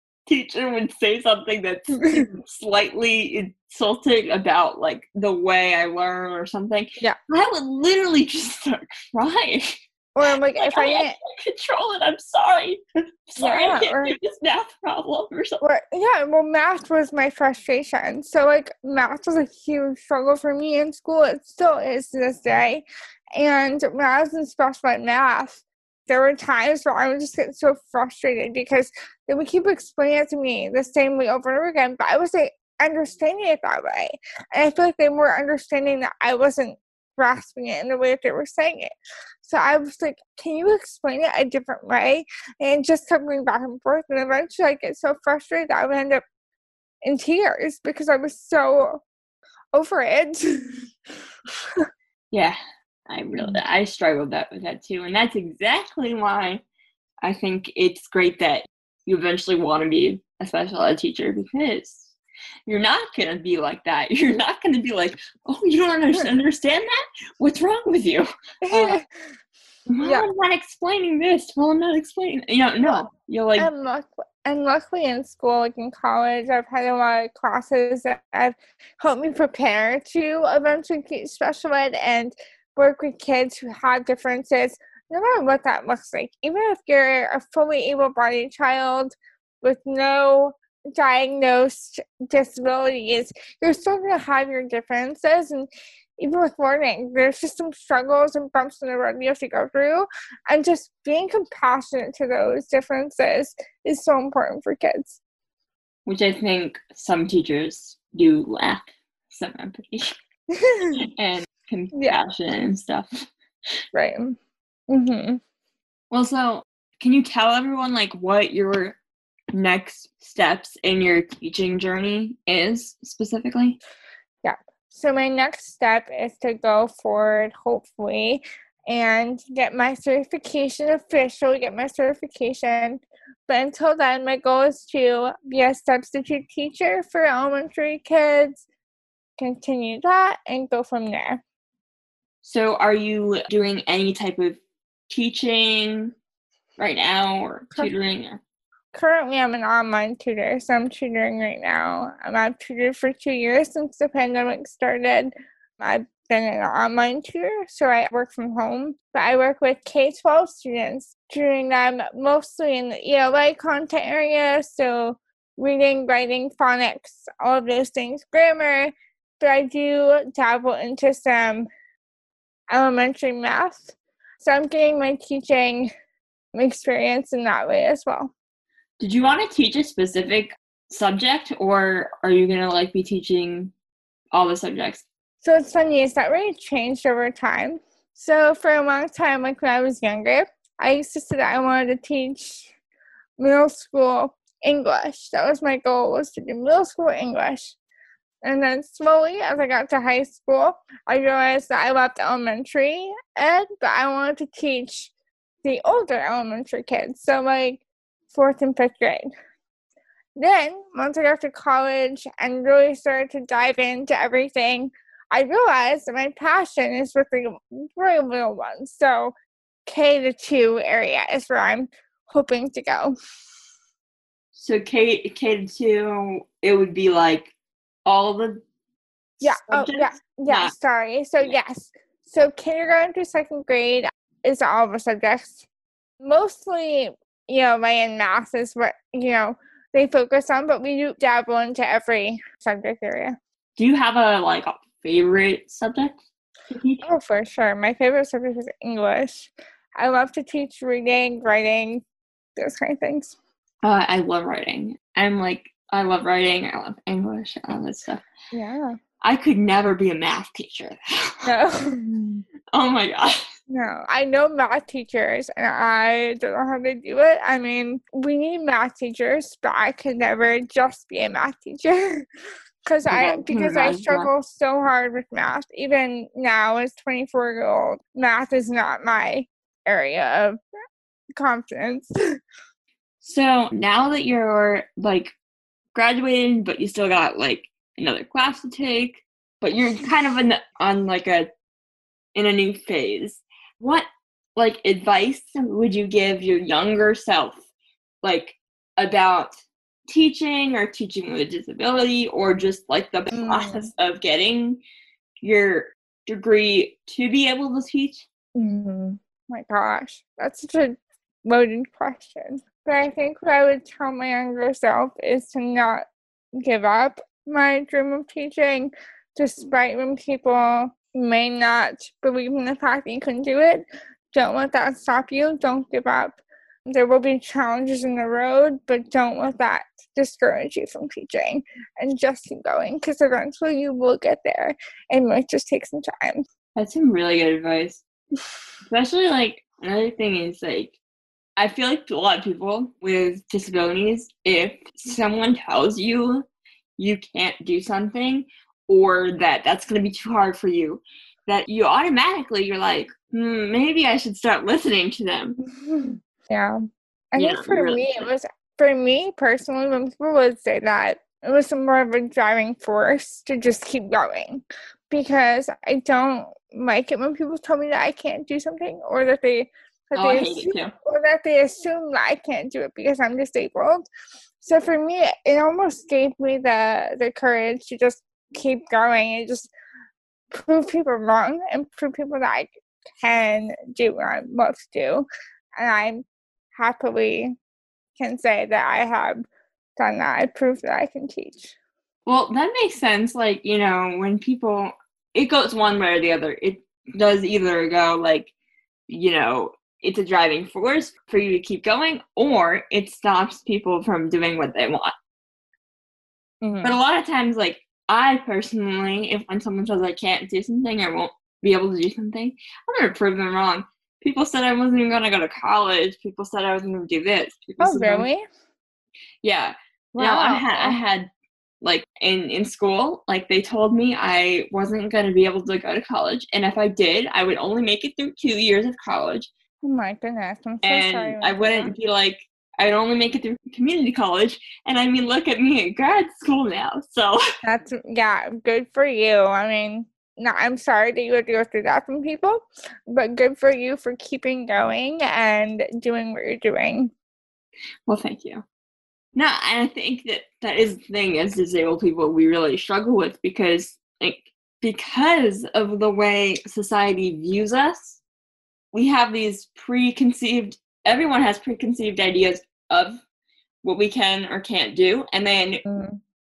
teacher would say something that's slightly insulting about like the way I learn or something, Yeah. I would literally just start crying. Or I'm like, Like, if I I can't control it. I'm sorry. sorry, Yeah, I can't or- do this math problem or something. or yeah, well, math was my frustration. So like, math was a huge struggle for me in school. It still is to this day. And when I was in special ed math, there were times where I would just get so frustrated because they would keep explaining it to me the same way over and over again, but I wasn't understanding it that way. And I feel like they were understanding that I wasn't grasping it in the way that they were saying it. So I was like, can you explain it a different way? And just kept going back and forth. And eventually I get so frustrated that I would end up in tears because I was so over it. Yeah, I really Mm. I struggled that with that too, and that's exactly why I think it's great that you eventually want to be a special ed teacher because you're not gonna be like that. You're not gonna be like, oh, you don't under- understand that? What's wrong with you? Uh, Well, Yeah. I'm not explaining this. Well, I'm not explaining. You know, no. You're like, and, luck- and luckily in school, like in college, I've had a lot of classes that have helped me prepare to eventually teach special ed and work with kids who have differences, no matter what that looks like. Even if you're a fully able bodied child with no diagnosed disabilities, you're still going to have your differences. And even with learning, there's just some struggles and bumps in the road you have to go through. And just being compassionate to those differences is so important for kids. which I think some teachers do lack some empathy and compassion and stuff. right. Mm-hmm. Well, so can you tell everyone like what your next steps in your teaching journey is specifically? Yeah. So my next step is to go forward, hopefully, and get my certification official, get my certification. But until then, my goal is to be a substitute teacher for elementary kids, continue that, and go from there. So, are you doing any type of teaching right now or tutoring? Or, currently I'm an online tutor, so I'm tutoring right now. Um, I've tutored for two years since the pandemic started. I've been an online tutor, so I work from home. But I work with K 12 students, tutoring them mostly in the ELA content area, so reading, writing, phonics, all of those things, grammar. But I do dabble into some elementary math. So I'm getting my teaching experience in that way as well. Did you want to teach a specific subject or are you going to like be teaching all the subjects? So it's funny, is that really changed over time? So for a long time, like when I was younger, I used to say that I wanted to teach middle school English. That was my goal was to do middle school English. And then slowly, as I got to high school, I realized that I loved elementary ed, but I wanted to teach the older elementary kids. So like fourth and fifth grade. Then, once I got to college and really started to dive into everything, I realized that my passion is with the very little ones. So, K to two area is where I'm hoping to go. So K K to two, it would be like all the yeah subjects? oh yeah yeah, yeah. sorry so yeah. yes so kindergarten to second grade is all the subjects mostly you know, my in math is what, you know, they focus on, but we do dabble into every subject area. Do you have a like a favorite subject Oh, for sure. My favorite subject is English. I love to teach reading, writing, those kind of things. Uh, I love writing. I'm like, I love writing. I love English. All that stuff. Yeah. I could never be a math teacher. No. oh my god. No, I know math teachers and I don't know how to do it. I mean, we need math teachers, but I could never just be a math teacher. Cause I because I struggle so hard with math. Even now as twenty four year old, math is not my area of confidence. So now that you're like graduated, but you still got like another class to take, but you're kind of in the, on like a in a new phase what like advice would you give your younger self like about teaching or teaching with a disability or just like the mm. process of getting your degree to be able to teach mm-hmm. my gosh that's such a loaded question but i think what i would tell my younger self is to not give up my dream of teaching despite when people may not believe in the fact that you can do it, don't let that stop you. Don't give up. There will be challenges in the road, but don't let that discourage you from teaching and just keep going because eventually you will get there. It might just take some time. That's some really good advice. Especially like another thing is like I feel like a lot of people with disabilities, if someone tells you you can't do something or that that's going to be too hard for you that you automatically you're like hmm, maybe i should start listening to them. Yeah. I yeah, think for really. me it was for me personally when people would say that it was more of a driving force to just keep going because i don't like it when people tell me that i can't do something or that they that oh, they assume, or that they assume that i can't do it because i'm disabled. So for me it almost gave me the the courage to just keep going and just prove people wrong and prove people that I can do what I must do. And I happily can say that I have done that. I proved that I can teach. Well, that makes sense. Like, you know, when people, it goes one way or the other. It does either go like, you know, it's a driving force for you to keep going, or it stops people from doing what they want. Mm-hmm. But a lot of times, like, I personally, if when someone says I can't do something or won't be able to do something, I'm gonna prove them wrong. People said I wasn't even gonna go to college. People said I wasn't gonna do this. People oh, really? Yeah. Wow. Now I had I had like in in school, like they told me I wasn't gonna be able to go to college, and if I did, I would only make it through two years of college. Oh my goodness! I'm so and sorry. I wouldn't that. be like I'd only make it through community college. And I mean, look at me at grad school now. So that's, yeah, good for you. I mean, no, I'm sorry that you had to go through that from people, but good for you for keeping going and doing what you're doing. Well, thank you. No, and I think that that is the thing as disabled people we really struggle with because like because of the way society views us, we have these preconceived everyone has preconceived ideas of what we can or can't do and then Mm.